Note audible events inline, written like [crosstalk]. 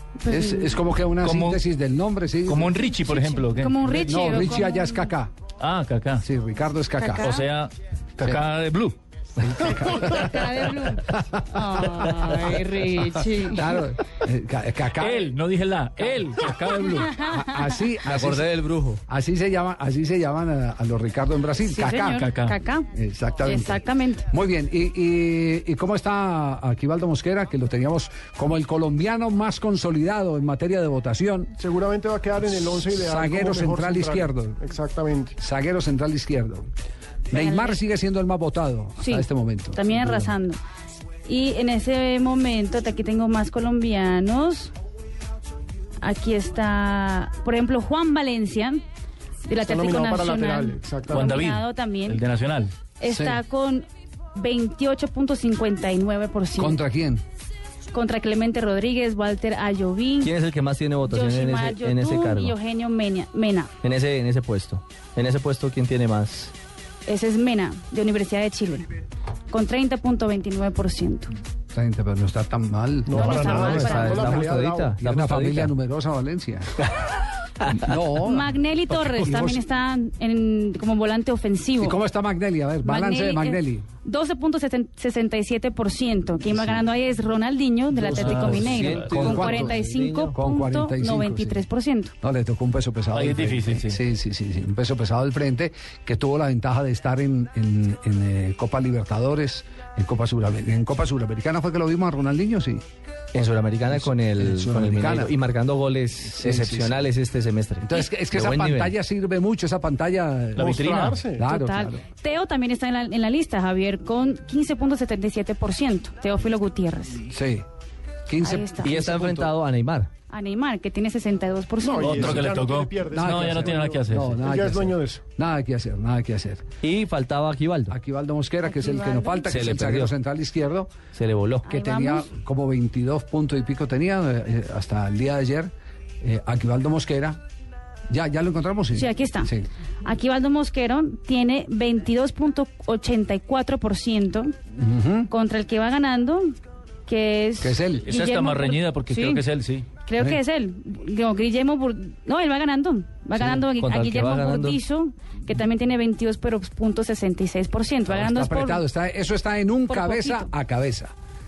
Es, es como que una Pues Como- síntesis del nombre, ¿sí? Como un Richie, por ejemplo. ¿o qué? Como un Eh, Richie. No, o Richie como allá es un- Kaká. Ah, Kaká. Sí, Ricardo es Kaká. Kaká. O sea, Kaká de Blue. Kaká de Blue. Ay, Richie. Claro, eh, Ka- Kaká. Él, no dije la. Él, Kaká de Blue. A- Así, así, del brujo. así se llama, así se llaman a, a los Ricardo en Brasil, Sí, Kaká. señor. Kaká. Kaká. Eh, Exactamente. Exactamente. Muy bien, y, y- y cómo está Aquivaldo Mosquera, que lo teníamos como el colombiano más consolidado en materia de votación? Seguramente va a quedar en el 11 ideal. como Zaguero mejor central izquierdo. Exactamente. zaguero central izquierdo. Neymar sigue siendo el más votado Sí, hasta este momento. También arrasando. Y en ese momento, aquí tengo más colombianos. Aquí está, por ejemplo, Juan Valencia, del Está Atlético nominado para Nacional. lateral, exactamente. Juan David. Nominado también. El de Nacional. Está Sí. con 28.59%. ¿Contra quién? Contra Clemente Rodríguez, Walter Ayoví, ¿Quién es el que más tiene votación en Yoshimar ese, en ese Yotun y cargo? Eugenio Mena. Mena. En ese, en ese puesto. En ese puesto, ¿quién tiene más? Ese es Mena, de Universidad de Chile, con 30.29%. Esta gente, pero no está tan mal. No, La- para nada, está, está está mal, para nada. ajustadita. Tiene Está una familia ajustadita. numerosa [laughs] Valencia. no. Magnelli Torres cogimos- también está en, como volante ofensivo. ¿Y cómo está Magnelli? A ver, balance de Magnelli. eh, 12.67%. Quien va ganando ahí es Ronaldinho del Atlético Mineiro ¿con con cuánto? 45.93%. No, le tocó un peso pesado. Ahí del es difícil, frente. sí. Sí, sí, sí, sí, Un peso pesado del frente que tuvo la ventaja de estar en, en- en, eh, Copa Libertadores, en Copa, Suramer- en Copa Suramericana. ¿Fue que lo vimos a Ronaldinho? Sí. En Sudamericana con En el, con el Suramericana. Mineiro y marcando goles sí, excepcionales este semestre. Entonces, es que De esa buen nivel. pantalla sirve mucho, esa pantalla. La vitrina. Mostrarse. Claro, Total. claro. Teo también está en la, en la lista, Javier, con 15.77%. Teófilo Gutiérrez. Sí. 15. Ahí está. Y está enfrentado a Neymar. a Neymar, que tiene 62%. No, y- Otro eso que le ya no tocó. le pierdes. Nada No, ya que no hacer. tiene nada que hacer. sí. No, nada Él que ya es dueño hacer. de eso. Nada que hacer, nada que hacer. Y faltaba a Givaldo. Aquí Valdo Mosquera, que es el que nos Aquivaldo. falta, que Se es le el zaguero perdió. central izquierdo, Se le voló. que Ahí tenía vamos. como 22 puntos y pico, tenía eh, eh, hasta el día de ayer. Eh, Aquivaldo Mosquera. ¿Ya, ¿Ya lo encontramos? Sí, aquí está. Sí. Aquí Valdo Mosquero tiene 22.84% contra el que va ganando, que es... Que es él. Esa está Guillermo más Bur- reñida porque Sí, creo que es él, sí. Creo que es él. No, Guillermo Bur- No, él va ganando. Va ganando a contra el que Guillermo va ganando. Burdizo, que también tiene 22.66%. Va ganando está es por- apretado, está, eso está en un por cabeza poquito. a cabeza,